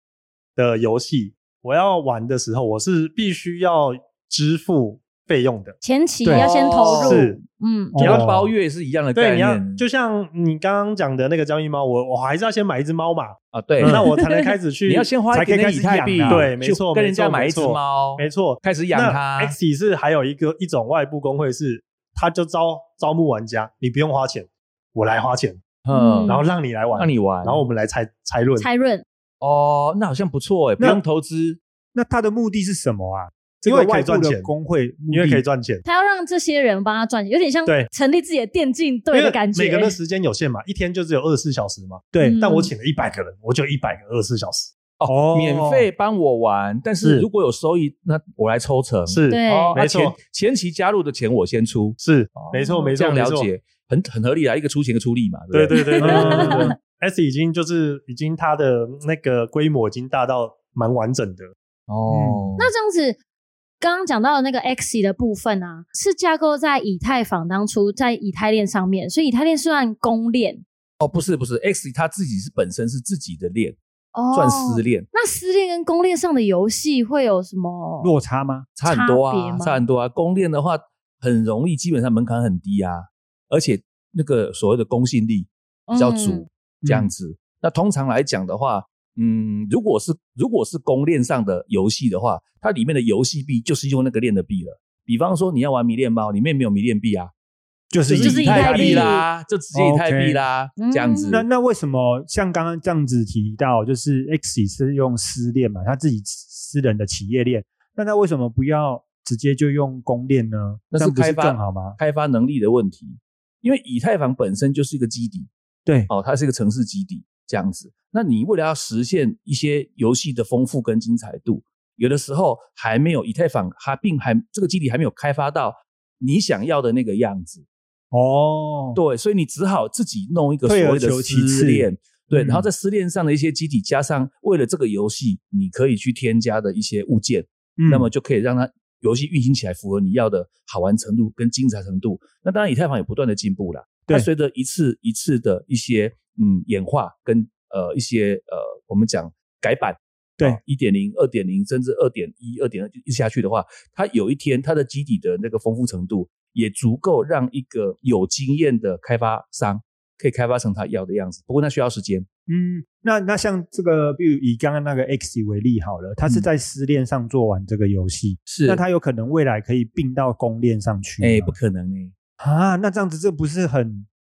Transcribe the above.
的游戏，我要玩的时候，我是必须要支付费用的。前期对啊要先投入，是，嗯，你哦要包月是一样的 对，概你要念，就像你刚刚讲的那个交易猫，我我还是要先买一只猫嘛，啊对，那我才能 开始去，你要先花才一可以点开点始以太养币，啊对，没去错，跟没人家错买一只，猫，没错没错，开始养那它。 X 是还有一个一种外部工会是，他就招招募玩家，你不用花钱，我来花钱，嗯，嗯然后让你来玩，让你玩，然后我们来猜猜论。猜论，哦，那好像不错哎，不那用投资，那他的目的是什么啊？因为这个可以外部赚的钱工会目的因为可以赚钱，他要让这些人帮他赚钱，有点像对成立自己的电竞队因的为感觉。每个人的时间有限嘛，一天就只有二十四小时嘛。对嗯但我请了一百个人，我就一百个二十四小时。哦免费帮我玩，但是是如果有收益，那我来抽成。是，对哦，没啊错前前期加入的钱我先出，是哦，没错，没这错，样没了错。解，很很合理啊，一个出钱一个出力嘛，对对不对对 对对对对对 S 已经就是已经它的那个规模已经大到蛮完整的，嗯哦，那这样子，刚刚讲到的那个 X 的部分啊，是架构在以太坊当初在以太链上面，所以以太链算公链哦不是不是，X 它自己是本身是自己的链，哦算私链，那私链跟公链上的游戏会有什么？落差吗？差很多差别啊，吗差很多啊。公链的话很容易，基本上门槛很低啊，而且那个所谓的公信力比较足，嗯这样子。那通常来讲的话，嗯，如果是如果是公链上的游戏的话，它里面的游戏币就是用那个链的币了。比方说你要玩迷恋猫，里面没有迷恋币啊，就是就是以以太太币币啦，就直接以太币啦 OK 嗯这样子。那那为什么像刚刚这样子提到，就是 X 是用私链嘛，他自己私人的企业链，那他为什么不要直接就用公链呢？那这是样不开是发更好吗？开发能力的问题，因为以太坊本身就是一个基底，对，哦，它是一个城市基底这样子。那你为了要实现一些游戏的丰富跟精彩度，有的时候还没有以太坊，它并还这个基底还没有开发到你想要的那个样子。哦，对，所以你只好自己弄一个所退而谓的求其私次链，对，嗯然后在私链上的一些基底，加上为了这个游戏，你可以去添加的一些物件，嗯那么就可以让它游戏运行起来符合你要的好玩程度跟精彩程度。那当然，以太坊也不断的进步啦。它对随着一次一次的一些嗯演化跟呃一些呃我们讲改版，啊对一点零、二点零甚至二点一、二点二一下去的话，它有一天它的基底的那个丰富程度也足够让一个有经验的开发商可以开发成他要的样子。不过那需要时间。嗯，那那像这个，比如以刚刚那个 X 为例好了，他是嗯在私链上做完这个游戏，是那他有可能未来可以并到公链上去吗？哎、不可能呢、啊，那这样子这不是很